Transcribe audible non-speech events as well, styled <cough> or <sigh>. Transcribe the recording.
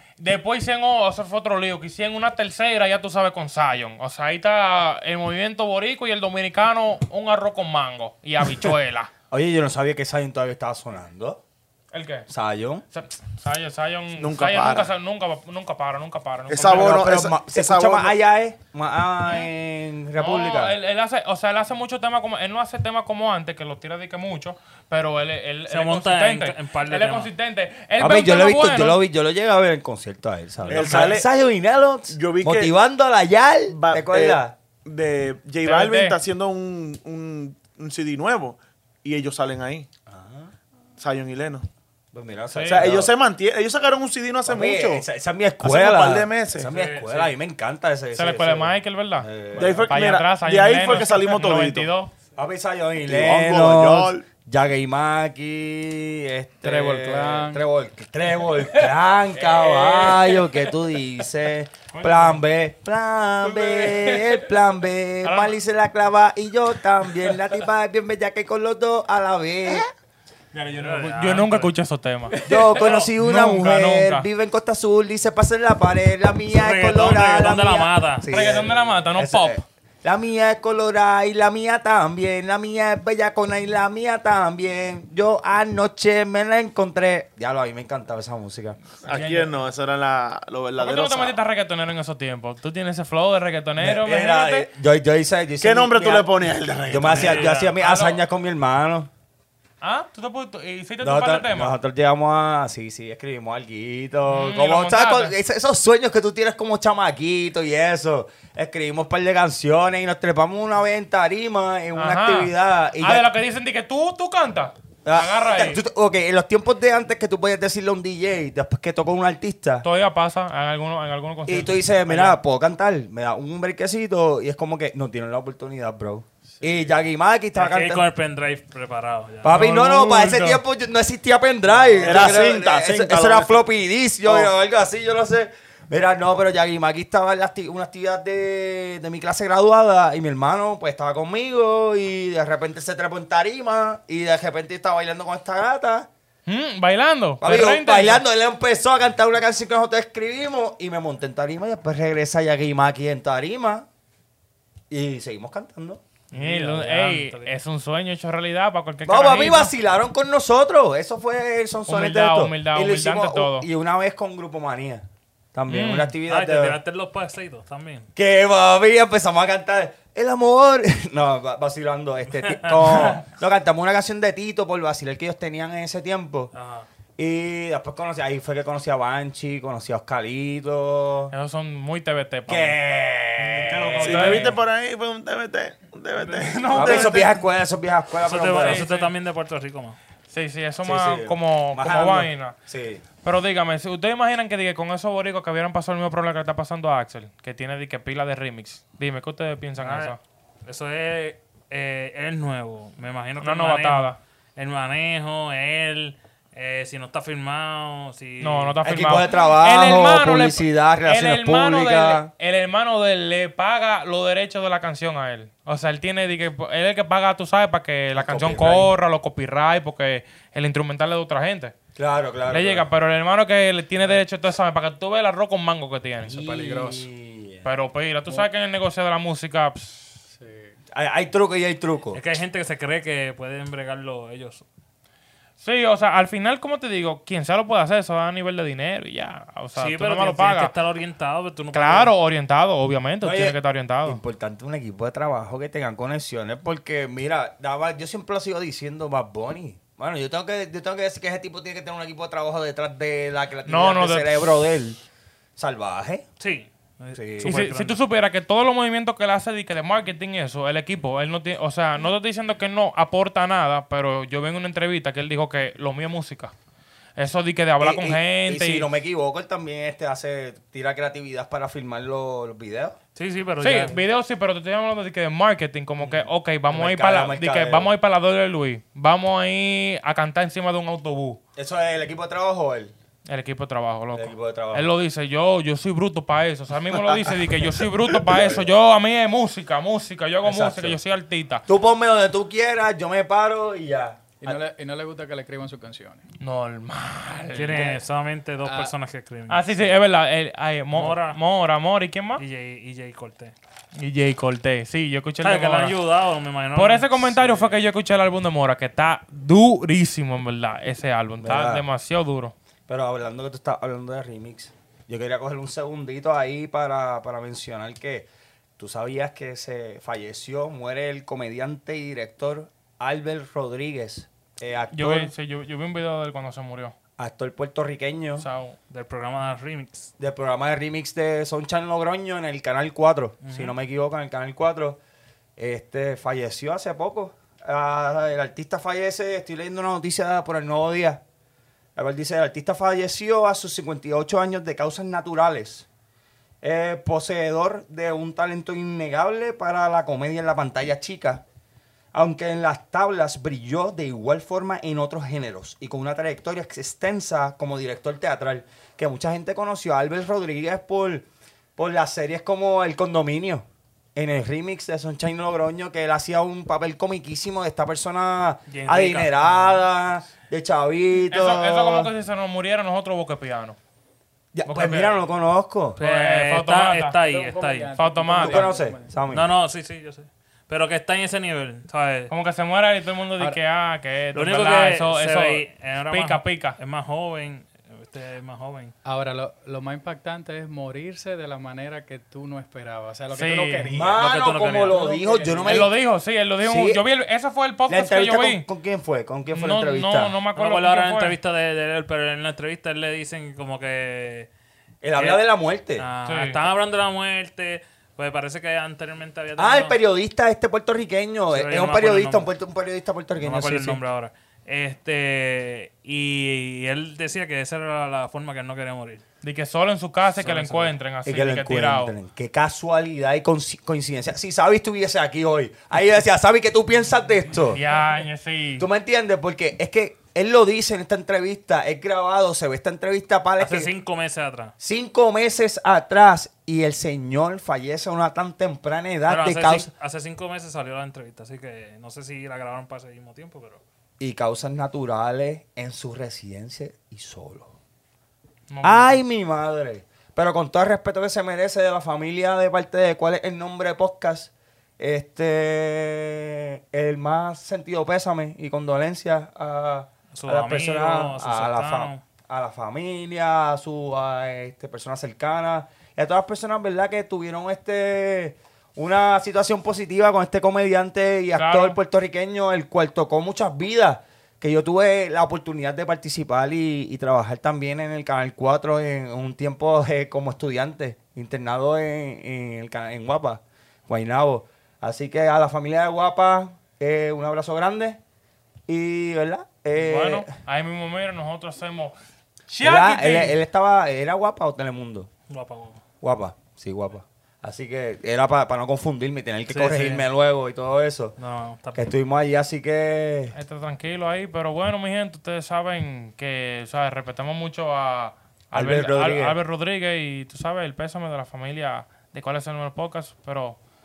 Después hicieron, oh, eso fue otro lío, que hicieron una tercera, ya tú sabes, con Zion. O sea, ahí está el movimiento borico y el dominicano, un arroz con mango y habichuela. Oye, yo no sabía que Zion todavía estaba sonando. ¿El qué? Sayón. Ah, Sa- Zion, Zion- Nunca Zion para. nunca, sa- nunca, va- nunca para, nunca para. nunca Es para. sabor- Bueno, pero esa- ma- se esa escucha voz- más allá, ¿eh? Más allá en República. No, él, él hace, o sea, él hace muchos temas como, él no hace temas como antes, que los tira de que mucho, pero él, él, Se él monta es consistente. en- en par de él temas. es consistente. Él A ve ver, un yo lo, he tema visto, bueno. yo, lo vi, yo lo llegué a ver en concierto a él, ¿sabes? Él sale- Sayo Vinalo, Yo vi que- motivando a la Yal, Va- ¿te acuerdas? eh, de J TBT. Balvin está haciendo un, un, un CD nuevo y ellos salen ahí. Ah. Zion y Leno. Pues mira, Sí. O sea, ellos se mantienen. Ellos sacaron un CD no hace Papi, mucho. Esa, esa es mi escuela. un par de meses. Esa es mi Sí, escuela. sí. A mí me encanta ese. Se ese- le puede ese- Michael, ¿verdad? Eh, De ahí fue, Pa' allá mira, atrás, de Zion ahí Lennon, fue que <laughs> salimos toditos. 92. Papi Sayon y Bongo, Lennon, Yol. Jagger Maki, este, Trevor Clan. Trevor, Trevor Clan, caballo, ¿qué tú dices? Plan B, plan B, el plan B. Ahora- Mali se la clava y yo también. La tipa es bien bella que con los dos a la vez. yo, nunca- nunca escuché esos <laughs> temas. Yo conocí una Nunca, mujer, nunca. vive en Costa Azul y se pasa en la pared. La mía es Reggaetón, colorada. reggaetón de la mía- mata. Reggaetón de la mata, no Eso pop. es. La mía es colorada y la mía también. La mía es bellacona y la mía también. Yo anoche me la encontré. Diablo, a mí me encantaba esa música. ¿A quién no? Eso era la, lo ¿Por qué tú verdadero. no te metiste a reggaetonero en esos tiempos? Tú tienes ese flow de reggaetonero, Era- imagínate. yo, yo hice, yo hice ¿Qué mi- nombre tú mira, le ponías al de Yo reggaetón? me hacía, yo hacía mis Aló. hazañas con mi hermano. Ah, tú te pu- hiciste tu par Nosotros, de temas. nosotros llegamos a. Sí, sí, escribimos alguito. Mm, y como, lo ¿sabes? montaste. Con- es- esos sueños que tú tienes como chamaquito y eso. Escribimos un par de canciones y nos trepamos una vez en tarima en una Ajá. actividad. Y ah, ya- de lo que dicen, di que tú, tú cantas. Ah, Agarra ahí. tú- tú- ok, en los tiempos de antes que tú podías decirle a un DJ, después que tocó un artista, Todavía pasa en algunos en algunos y tú conciertos. dices, mira, puedo cantar, me da un brequecito, y es como que no tienen la oportunidad, bro. Y Jackie Maki estaba Hay que ir con cantando. el pendrive preparado. ya. Papi, no, no, Todo para ese mundo. tiempo yo- no existía pendrive. Era Yo creo- cinta, eso, cinta, Eso lo era que- floppy disk, yo, Oh. o algo así, yo no sé. Mira, no, pero Jackie Maki estaba en la acti- una actividad de, de mi clase graduada y mi hermano pues estaba conmigo y de repente se trepó en tarima y de repente estaba bailando con esta gata. Mm, bailando. Papi, El yo reinten- bailando, él empezó a cantar una canción que nosotros escribimos y me monté en tarima y después regresa Yagimaki en tarima y seguimos cantando. Ey, lo- Mira, ey, adelante. es un sueño hecho realidad para cualquier No, papi, carajito. vacilaron con nosotros. Eso fue el sonsonete Humildad, de esto. humildad, y lo humildad hicimos, ante todo. Y una vez con Grupo Manía. También, Mm. una Ay, actividad te de... tiraste los pasitos también. Que papi, empezamos a cantar El amor. <laughs> No, va- vacilando. Este, <laughs> ti- no, no, cantamos una canción de Tito por vacilar que ellos tenían en ese tiempo. Ajá. Y después conocí, ahí fue que conocí a Banshee, conocí a Oscarito. Esos son muy TBT. pa' mí. ¿Qué? Si me viste por ahí, fue un TBT. Un Ah, TBT. No, un Papi, esos TBT. viejas escuelas, esos viejas escuelas. Eso, pero te, bueno. eso te también de Puerto Rico, más. Sí, sí, eso Sí, más sí. como, Más como ando. vaina. Sí. Pero dígame, si ustedes imaginan que diga, con esos boricos que hubieran pasado el mismo problema que le está pasando a Axel, que tiene di que pila de remix. Dime, ¿qué ustedes piensan de eso? Ah, Eso es eh, el nuevo. Me imagino que Una el manejo- novatada. El manejo, él, eh, si no está firmado, si... No, no está Equipo firmado. de trabajo, El hermano le- publicidad, relaciones hermano públicas. del- el hermano de él le paga los derechos de la canción a él. O sea, él tiene, di que, él es el que paga, tú sabes, para que la canción copyright. corra, los copyright, porque el instrumental es de otra gente. Claro, claro. le llega, pero el hermano que le tiene derecho a todo eso, para que tú veas el arroz con mango que tiene. es peligroso. Hay, Pero pila, tú sabes que en el negocio de la música... pss, hay truco y hay truco. Es que hay gente que se cree que pueden bregarlo ellos. Sí, o sea, al final, como te digo, quien sea lo puede hacer, eso da a nivel de dinero y ya. O sea, sí, tú pero nomás lo tienes, tienes que pagas. estar orientado, pero tú no Claro, orientado, obviamente, Oye, tiene que estar orientado. Importante un equipo de trabajo que tengan conexiones porque, mira, daba- yo siempre lo sigo diciendo Bad Bunny. Bueno, yo tengo, que, yo tengo que decir que ese tipo tiene que tener un equipo de trabajo detrás de la creatividad No, no, del de- cerebro de él. Salvaje. Sí. Sí. Y si, Supergrande. si tú supieras que todos los movimientos que él hace de, que de marketing y eso, el equipo, él no tiene, o sea, no te estoy diciendo que no aporta nada, pero yo vi en una entrevista que él dijo que lo mío es música. Eso de que de hablar Y- con y- gente. Y, si y- no me equivoco, él también este hace, tira creatividad para filmar los, los videos. Sí, sí, pero Sí, ya- videos sí, pero te estoy hablando de, que de marketing, como que, ok, Mm. vamos a ir mercadeo, para la, de que mercadeo. vamos a ir para la Dollar Luis, vamos a ir a cantar encima de un autobús. ¿Eso es el equipo de trabajo o él? El equipo de trabajo, loco. El equipo de trabajo. Él lo dice, yo, yo soy bruto para eso. O sea, él mismo lo dice, di que yo soy <laughs> bruto para eso. Yo, a mí es música, música, yo hago Exacto. música, yo soy artista. Tú ponme donde tú quieras, yo me paro y ya. Y Ah. no, le, y no le gusta que le escriban sus canciones. Normal. Tiene solamente dos personas que escriben. Ah, sí, sí, es verdad. El- ay, Mo- Mora. Mora. Mora, ¿y quién más? Y Jay, y Jay Cortés. Y Jay Cortés. Sí, yo escuché el ¿Sabes de que le han Mora. ayudado, me imagino? Por ese comentario fue que yo escuché el álbum de Mora, que está durísimo, en verdad, ese álbum. Está ¿Verdad? demasiado duro. Pero hablando que tú estás hablando de remix, yo quería coger un segundito ahí para, para mencionar que tú sabías que se falleció, muere el comediante y director Albert Rodríguez, eh, Yo, actor, vi, sí, yo, yo vi un video de él cuando se murió. actor puertorriqueño O sea, Del programa de Remix. Eh, del programa de remix de Sonchan Logroño en el Canal 4, si no me equivoco, en el Canal 4. Este falleció hace poco. Ah, el artista fallece, estoy leyendo una noticia por el Nuevo Día. La cual dice, el artista falleció a sus 58 años de causas naturales. Eh, poseedor de un talento innegable para la comedia en la pantalla chica. Aunque en las tablas brilló de igual forma en otros géneros y con una trayectoria extensa como director teatral, que mucha gente conoció a Albert Rodríguez por, por las series como El Condominio, en el remix de Sunshine Logroño, que él hacía un papel comiquísimo de esta persona Bien rica. adinerada, de chavito. eso, eso como que si se nos muriera nosotros boquepiano. Ya, Boca pues mira, Piano. no lo conozco. Sí. Pues, Eh, está, Fautomata. está ahí, Un está ahí. comediante. Fautomata. ¿Tú conoces, Sammy? Ah, No, no, sí, sí, yo sé. Pero que está en ese nivel, ¿sabes? Como que se muera y todo el mundo dice Ahora, que, ah, que esto, Lo único ¿verdad? que eso, se eso ve- era pica, más- pica. Es más joven. Este es más joven. Ahora, lo, lo más impactante es morirse de la manera que tú no esperabas. O sea, lo que Sí. tú no Lo querías. que Mano, tú no como querías. lo dijo, yo no me... Él lo dijo, sí, él lo dijo. Sí. Yo vi, el- ese fue el ¿La podcast que entrevista yo con, vi. con quién fue? ¿Con quién fue No, la entrevista? no, no me No acuerdo. recuerdo ahora la quién fue. entrevista de, de él, pero en la entrevista él le dicen como que... Él habla de la muerte. Ah, ah, Sí. Están hablando de la muerte. Pues parece que anteriormente había el tenido- periodista este puertorriqueño. Sí, es yo es no un me acuerdo el periodista, un, nombre. puerto- un periodista puertorriqueño. No me acuerdo sí, el sí. nombre ahora. Este, y, y él decía que esa era la forma que él no quería morir. De que solo en su casa y que Solo lo en su casa. encuentren así, Y que lo de que tirado. encuentren. Qué casualidad y conci- coincidencia. Si Sabi estuviese aquí hoy, ahí decía, Sabi, ¿qué tú piensas de esto? Ya, ya, sí. ¿Tú me entiendes? Porque es que él lo dice en esta entrevista, es grabado, se ve esta entrevista para Hace que- cinco meses atrás. cinco meses atrás y el señor fallece a una tan temprana edad Pero de hace, causa cin- hace cinco meses salió la entrevista, así que no sé si la grabaron para ese mismo tiempo, pero... y causas naturales en su residencia y solo. No, Ay, mi madre. Pero con todo el respeto que se merece de la familia de parte de cuál es el nombre de podcast, este el más sentido pésame y condolencias a, A sus a las amigos, personas, a sus a, la fa- cercanos. a la familia, a su a, este, personas cercanas y a todas las personas, ¿verdad? Que tuvieron este una situación positiva con este comediante y actor Claro. puertorriqueño, el cual tocó muchas vidas. Que yo tuve la oportunidad de participar y, y trabajar también en el Canal 4 en un tiempo eh, como estudiante, internado en, en el, cana- en Guapa, Guaynabo. Así que a la familia de Guapa, eh, un abrazo grande. Y, ¿verdad? Eh, Bueno, ahí mismo, mira, nosotros hacemos. era- Shakitin. él, él estaba, ¿era Guapa o Telemundo? Guapa, guapa. Guapa, sí, Guapa. Así que era para no confundirme y tener que Sí, corregirme sí. luego y todo eso. No, está Que estuvimos allí, así que... Está este, tranquilo ahí, pero bueno, mi gente, ustedes saben que, o sea, respetamos mucho a Albert Albert, Al- Rodríguez. Albert Rodríguez y tú sabes, el pésame de la familia de cuál es el nuevo podcast, pero